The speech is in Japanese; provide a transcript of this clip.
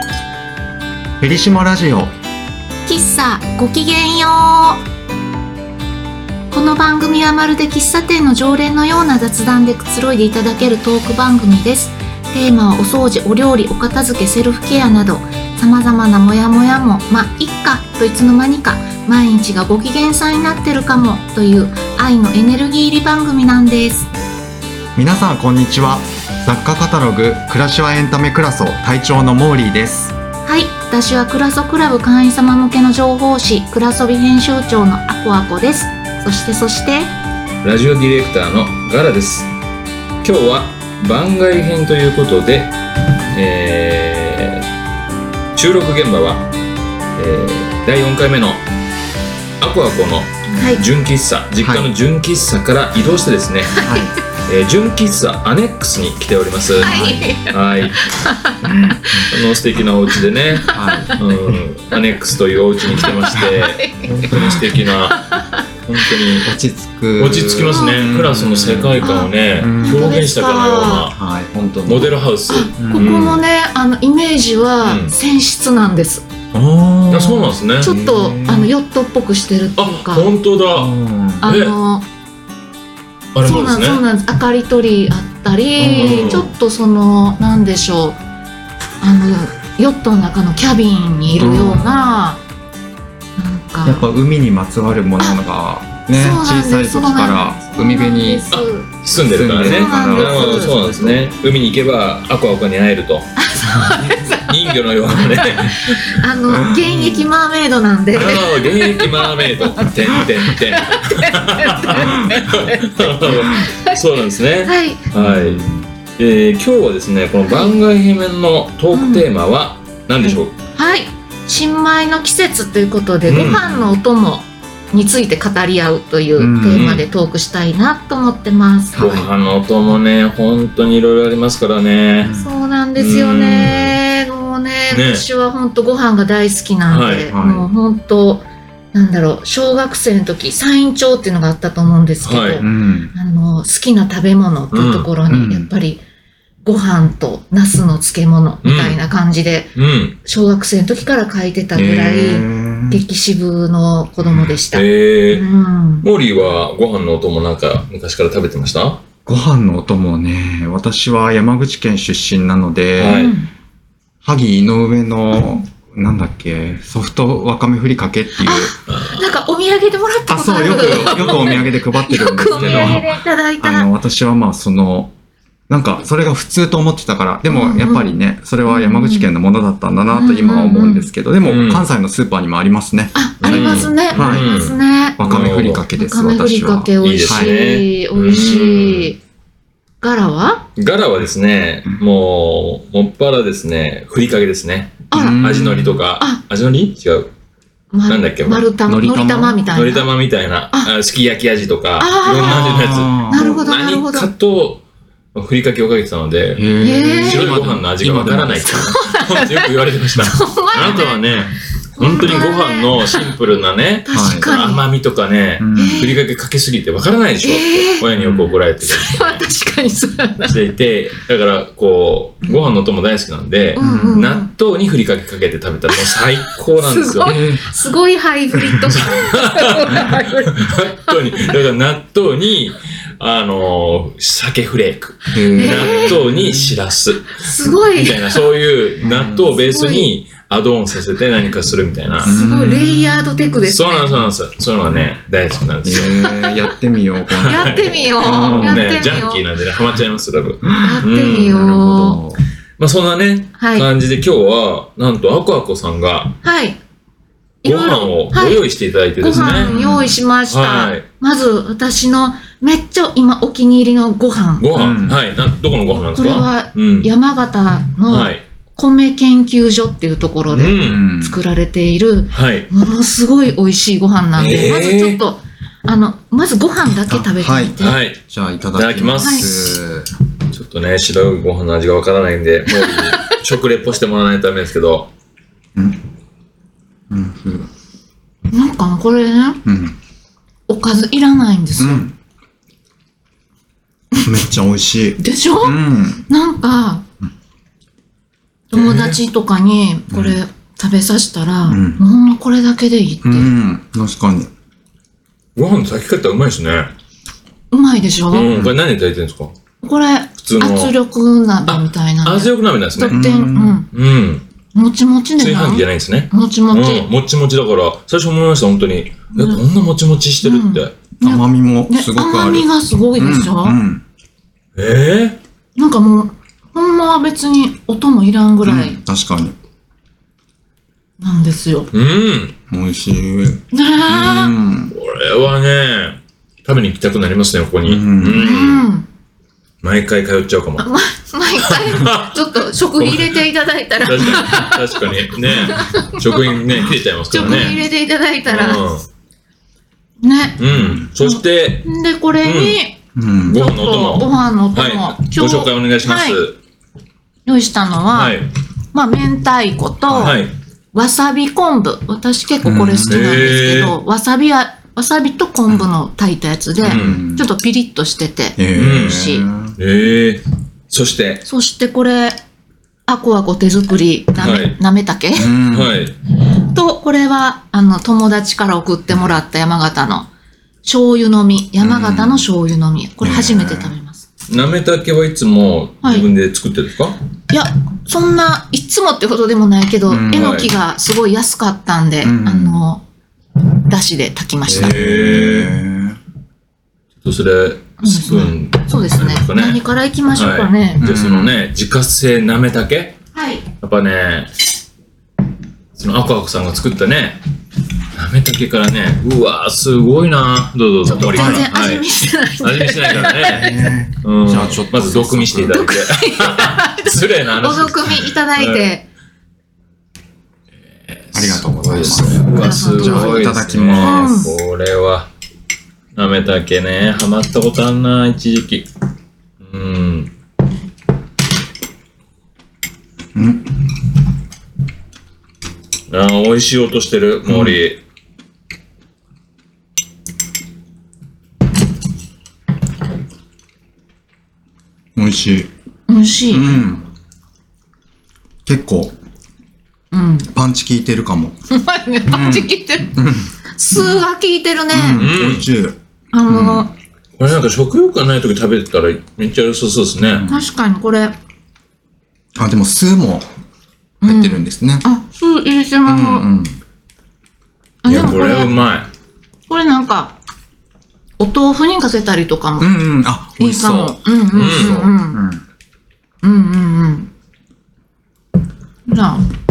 フェリシモラジオ喫茶ごきげんようこの番組はまるで喫茶店の常連のような雑談でくつろいでいただけるトーク番組ですテーマはお掃除お料理お片付けセルフケアなどさまざまなモヤモヤもまあいっかといつの間にか毎日がご機嫌さんになってるかもという愛のエネルギー入り番組なんです皆さんこんにちは雑貨カタログ暮らしはエンタメクラソ隊長のモーリーですはい私はクラソクラブ会員様向けの情報誌クラソビ編集長のアコアコですそしてそしてラジオディレクターのガラです今日は番外編ということで、えー収録現場は、えー第4回目のアコアコのはい純喫茶実家の純喫茶から移動してですね、はいえー純喫茶アネックスに来ておりますはいあの素敵なお家でね、はうん、アネックスというお家に来てまして本当に素敵な本当にい落ち着く落ち着きますね。クラスの世界観をねうん、表現したかのよはい本当うなモデルハウス。うここんもね、あのイメージはうん船室なんです。おーあ、そうなんですね。ちょっとへーあのヨットっぽくしてるってあいう、か、本当だ。うんあのあれそうもなですんね。そうなんです。明かり取りあったうんり、ちょっとそのなんでしょう、あのヨットの中のキャビンにいるような、なんかやっぱ海にまつわるものがねそうなん小ですさい時から海辺にそうなんです住んでるからね。住んでるからなるほど、そうなんですね。海に行けばアコアコに会えると。人魚のようなね。あの現役マーメイドなんであ。の現役マーメイド。てんてんてん。そうなんですね。はい、はい。えー今日はですね、この番外編のトークテーマは何でしょう。はい、新米の季節ということで、うんご飯のお供について語り合うというテーマでトークしたいなと思ってます。ご飯の音もね、本当にいろいろありますからね。そうなんですよね。もうね、ね私は本当ご飯が大好きなんで、はいはいもう本当なんだろう、小学生の時サイン帳っていうのがあったと思うんですけど、はいうんあの好きな食べ物っていうところうんにやっぱり。ご飯と茄子の漬物みたいな感じでうん。小学生の時から書いてたぐらい、へー激渋の子供でした。えうー、ん、モーリーはご飯の音もなんか昔から食べてましたご飯のお供ね私は山口県出身なので、はい萩井上の、なんだっけ、ソフトわかめふりかけっていう。なんかお土産でもらったあ、ことあそう、る。よく、よくお土産で配ってるんですよくおけ土ど、産でいただいあた。の、私はまあ、その、なんか、それが普通と思ってたから、でうんうも、んやっぱりね、それは山口県のものだったんだなと今は思うんですけど、でもうん、関西のスーパーにもありますね。あ、ありますね。うんありますね。わかめふりかけです、わかめふり私かは。け美味いいしい。です美ね味しい。ガラはガラはですね、もう、もっぱらですね、ふりかけですね。あらうん味のりとかあ、味のり違う。まなんだっけ丸玉、ののりり玉玉みたいな。のり玉みたいな、ああすき焼き味とか、あーいろんな味のやあーなるほど、なるほつ。何ど。かと、ふりかけをかけてたので、へー白いご飯の味がわからないっていうのは よく言われて ました。ほんまあやなたはねね、本当にご飯のシンプルなね、確かに。甘みとかね、うんふりかけかけすぎてわからないでしょ、ええ親によく怒られてる 確かにそうやな。していてだからこうご飯のお供大好きなんで、うんうんう納ん。豆にふりかけかけて食べたらもう最高なんですすよごいえーすごいハイブリッド 感。納豆にだから納豆にあのー鮭フレークへー納豆にしらすすごいみ。たいなそういう納豆をベースにアドオンさせて何かするみたいな、すごい、レイヤードテクですそね。うなんですそうなんですそういうのはね大好きなんですよ、へーやってみよう、今度やってみよう。うんやってね、ジみャよンう。キーやなんでねハマっちゃいます多っ分てみよなるう。ほど。まあそんなねはい。感じで今日はなんとアコアコさんがはい。いごろい飯ろを。ごはい。用意していただいてごですね、飯用意しましたはい。まず、私のめっちゃ今お気に入りのご飯。ご飯、うんはいなどこのご飯なんでこすれかはうん山形はのい米研究所っていうところうでんうん作られている、はいものすごい美味しいご飯なんで、えーまずちょっと、あの、まずご飯だけ食べてみて。はいじゃあ、いただきます。ちょっとね白いご飯の味がわからないんでも う食レポしてもらわないとダメですけどうんうんなんかこれね、うんおかずいらないんですうよ。ん。めっちゃ美味しい。でしょ、うん。なんか、友達とかにこれ食べさせたら、んもうほんまこれだけでいいって。うう。ん確かに。ご飯の炊き方うまいですね。まいでしょ、うん。これ何で炊いてるんですかこれ、通の圧力鍋みたいなの。圧力鍋なんですとっね。てん、うんうん。うん。もちもち炊で飯な器。じゃないんですね。もちもち。うん、もっちもちだから、最初思いました、本当に。え、こんなもちもちしてるって。甘みもねすごくあ甘る。みがすごいでしょ、うんうん。ええなんかもう、ほんまは別に音もいらんぐらういん確かに。なんですよ。うん。美味しい。うねえ。ん。これはね、食べに行きたくなりますね、ここに。うんうんうん。毎回通っちゃうかも。ま、毎回、ちょっと食費入れていただいたら、確かに、確かに。ね。食品ね、切れちゃいますか食ら費入ね。れていただいたら、うんね。うん。そして、で、これに、うん。ごちょ飯っのお供と。ご飯のお供、はい。今ご日紹介お願いします。は用意したのは、はい。まあ、明太子と、はい。わさび昆布。私結構これ好きなんですけど、わさびは、わさびと昆布の炊いたやつで、うんちょっとピリッとしてて。え美味しいええそして、そしてこれ、あこあこ手作り、なめ、はいなめたけ、うん。はい。と、これは、あの、友達から送ってもらった山形の醤油のみ、山形の醤油のみ。これ初めて食べます。なめたけはいつもはい自分で作ってるんですか、いや、そんな、いつもってほどでもないけど、うんえのきがすごい安かったんで、うんあの、だしで炊きました。ええとそれ、スプーン。そうですねなんかね何からいきましょうかね。じゃあそのね、自家製なめたけはい。やっぱね、そのアクアクさんが作ったね、なめたけからね、うわー、すごいなどうぞどうぞ、森から。全然は味い。見味してないんで。見してないからね。えうん、じゃあちょっとまず毒味していただいて。 失礼なお話です。毒味いただいて。ありがとうございますすごい。うわ、すごいですね。いただきますこれは、なめたけね、ハマったことあんな、一時期。うん。うんあー、美味しい音してる、森。美味しい。美味しうい。ん。結構、うん。パンチ効いてるかも。うまいね。パンチ効いてる。酢が効いてるね。うん。美味しい。あの、これなんか食欲がない時食べてたらめっちゃ良さそうですね。確かにこれ、あ、でも酢も入ってるんですね。あ、酢入れてうます。んうん。あ、いでや、もここれはうれ、まこれなんか、お豆腐にかけたりとかもうんうん。あ、美い味いしかそう。も。うんうん美味しそううんうん。ううんうんうん。じゃあ、ん。